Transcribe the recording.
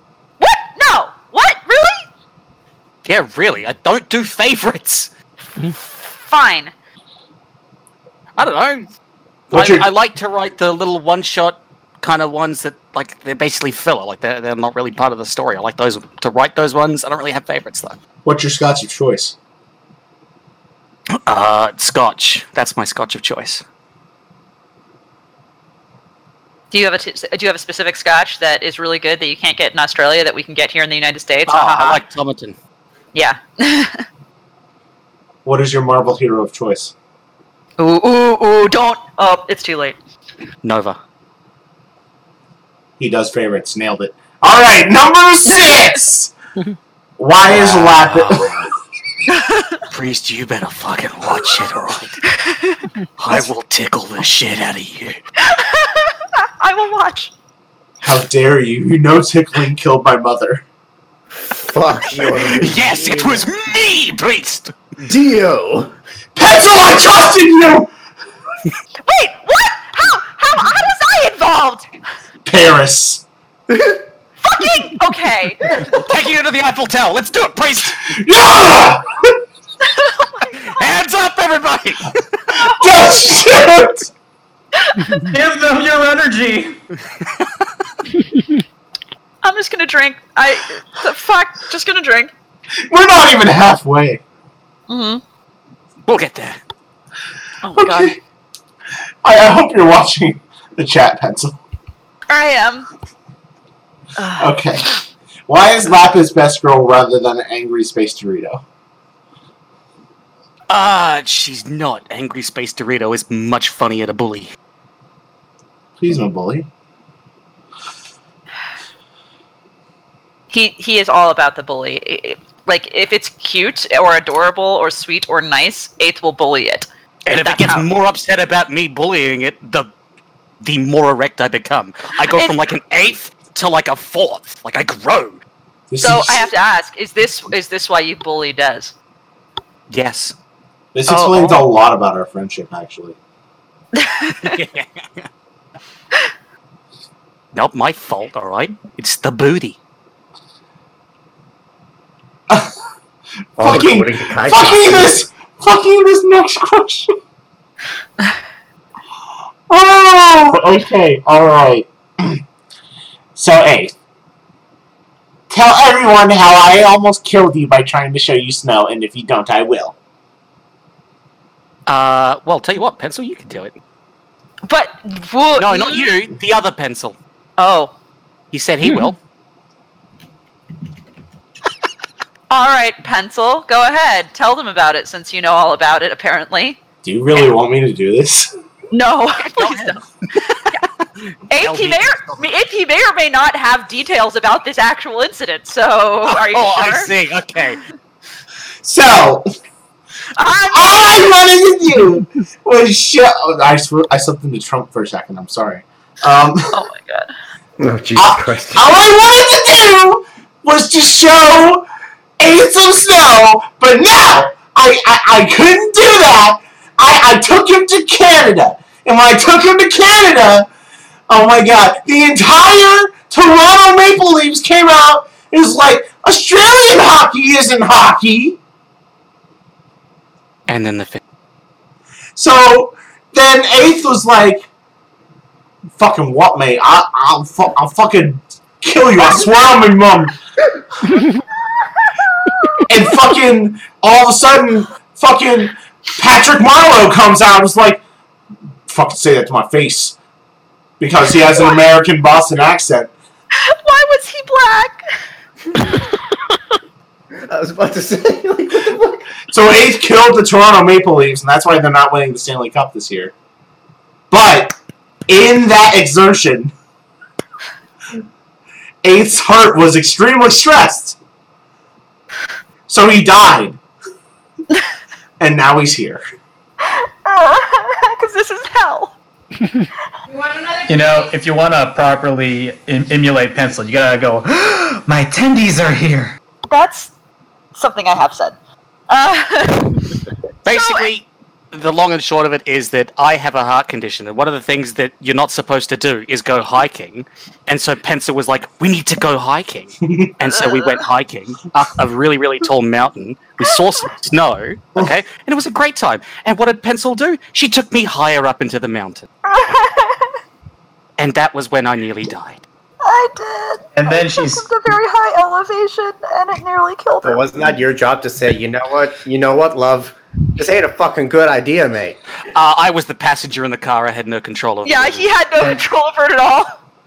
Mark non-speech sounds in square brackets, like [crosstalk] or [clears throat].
What? No. What? Really? Yeah, really. I don't do favorites. Fine. I don't know. What's I, your- I like to write the little one-shot kind of ones that, like, they're basically filler. Like, they're, they're not really part of the story. I like those to write those ones. I don't really have favorites though. [clears throat] What's your Scots of choice? Uh, Scotch. That's my Scotch of choice. Do you have a t- do you have a specific scotch that is really good that you can't get in Australia that we can get here in the United States? Ha, Ah, ha, I ha. like Tomatin. yeah. What is your Marvel hero of choice? Ooh ooh ooh! Don't. Oh, it's too late. Nova. He does favorites. Nailed it. All right, number [laughs] six. Why is Lapis? [laughs] Priest, you better fucking watch it, alright? [laughs] I will tickle the shit out of you. I will watch. How dare you? You know tickling killed my mother. Fuck [laughs] you. Yes, it was me, priest! Dio. Pencil, I trusted you! Wait, what? How how how was I involved? Paris. Fucking [laughs] okay. Taking you to the Eiffel Tower. Let's do it, priest! Yeah! Hands up, everybody! Don't shoot! give them your energy. I'm just gonna drink. I the fuck. Just gonna drink. We're not even halfway. Mm-hmm. [laughs] We'll get there. Oh my god. Okay. I, I hope you're watching the chat, Pencil. I am. Uh, Ugh. Okay. Why is Lapis best girl rather than an angry space Dorito? Ah, she's not. Angry Space Dorito is much funnier to bully. Please, no bully. He he is all about the bully. I- I- Like if it's cute or adorable or sweet or nice, Eighth will bully it. And if it That's gets how- more upset about me bullying it, the the more erect I become. I go And- from like an eighth to like a fourth. Like I grow. This so is- I have to ask: Is this is this why you bully Des? [laughs] Yes. This Oh, explains oh. a lot about our friendship, actually. Not my fault, all right? It's the booty. Fucking- according to Kai fucking [laughs] Johnson. this, fucking this next [laughs] question. oh, okay, all right. [clears throat] so, A, tell everyone how I almost killed you by trying to show you snow, and if you don't, I will. Uh, well, tell you what, pencil, you can do it. But wo- No, not Oh, you. The other pencil. Oh, He said he will. all right, pencil. Go ahead. Tell them about it since you know all about it. Apparently, Do you really want me to do this? [laughs] no. [laughs] Please don't. [laughs] AP may or may- AP may or may not have details about this actual incident. So [laughs] are you oh, sure? I see. Okay. So, I'm- all I wanted to do was show. oh, I, sw- I slipped into Trump for a second. I'm sorry. Um. [laughs] oh my god. Oh, Jesus Christ. All I wanted to do was to show Aid some snow, but now I, I, I couldn't do that. I, I took him to Canada. And when I took him to Canada, oh my god, the entire Toronto Maple Leafs came out and was like, Australian hockey isn't hockey. And then the fifth. So then Eighth was like, fucking what, mate? I, I'll, fu- I'll fucking kill you. I swear on my mum. and fucking all of a sudden, fucking Patrick Marlowe comes out and was like, fucking say that to my face. Because he has an American Boston accent. Why was he black? I was about to [laughs] say, like, what the fuck? So Eighth killed the Toronto Maple Leafs, and that's why they're not winning the Stanley Cup this year. But in that exertion, [laughs] Eighth's heart was extremely stressed. So he died. and now he's here. [laughs] Because Uh, this is hell. You know, if you want to properly em- emulate pencil, you gotta go. [gasps] My tendies are here. That's something I have said. Uh, Basically, the long and short of it is that I have a heart condition, and one of the things that you're not supposed to do is go hiking. And so Pencil was like, "We need to go [laughs] hiking," and so we went hiking up a really, really tall mountain. We saw some snow, okay, and it was a great time. And what did Pencil do? She took me higher up into the mountain, and that was when I nearly died. [laughs] I did. And then she's. a very high elevation, and it nearly killed But wasn't that your job to say, you know what, you know what, love? This ain't a fucking good idea, mate. Uh, I was the passenger in the car. I had no control over. Yeah, it. he had no control over it at all.